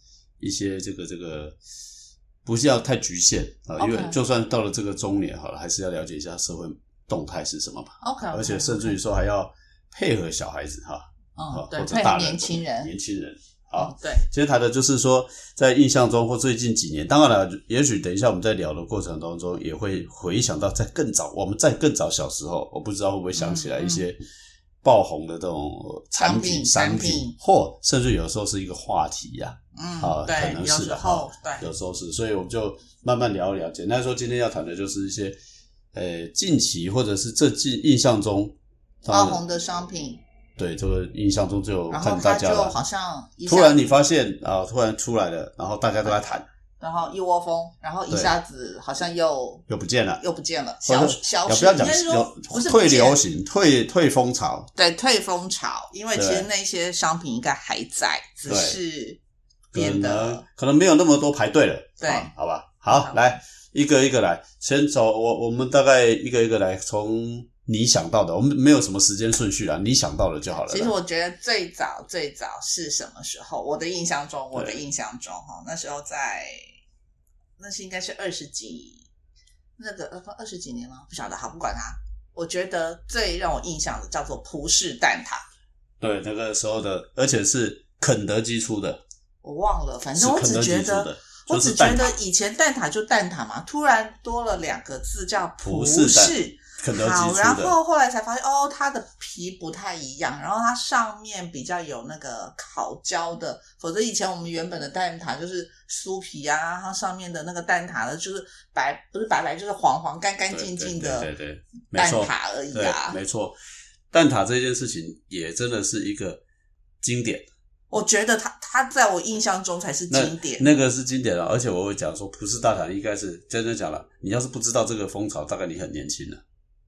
一些这个这个不是要太局限啊，因为 OK 就算到了这个中年好了，还是要了解一下社会动态是什么嘛。 OK，, 而且甚至于说还要配合小孩子哈，啊嗯，对，或者配合大人年轻人，年轻人好。嗯，对，今天谈的就是说，在印象中或最近几年，当然了，也许等一下我们在聊的过程当中，也会回想到在更早，我们在更早小时候，我不知道会不会想起来一些爆红的这种呃产品、嗯商品商产品品，或甚至有时候是一个话题呀、啊嗯，，可对，能有是时的候，哈对，有时候是，所以我们就慢慢聊一聊。简单说，今天要谈的就是一些，呃，近期或者是这近印象中，当爆然红的商品，对这个印象中就有然后看它大家就了好。像一下突然你发现啊，突然出来了，然后大家都在谈，然后一窝蜂，然后一对下子好像又又不见了。又不见了，或消者消也失，不要讲应该说不是有退不见流行、退退风潮，对，退风潮，因为其对实那些商品应该还在，只对是可变能得可能没有那么多排队了。对啊好吧，好好，来一个一个来，先从我我们大概一个一个来，从你想到的，我们没有什么时间顺序啦，你想到的就好了啦。其实我觉得最早最早是什么时候？我的印象中，我的对印象中哈，那时候在，那是应该是二十几，那个呃二十几年吗？不晓得，好不管它。我觉得最让我印象的叫做葡式蛋挞，对那个时候的，而且是肯德基出的，我忘了，反是正我肯只德觉基出得，的，我就只是觉蛋得挞。以前蛋挞就蛋挞嘛，突然多了两个字叫葡葡式蛋式肯德基好，出然的，后后来才发现哦，它的皮不太一样，然后它上面比较有那个烤焦的，否则以前我们原本的蛋挞就是酥皮啊，它上面的那个蛋挞呢就是白，不是白白就是黄黄干干对净对净对的对对，没蛋错挞而已对啊，。没错。蛋挞这件事情也真的是一个经典，我觉得它它在我印象中才是那经典，那个是经典了，啊而且我会讲说，葡式大挞应该是真的讲了，你要是不知道这个风潮，大概你很年轻了，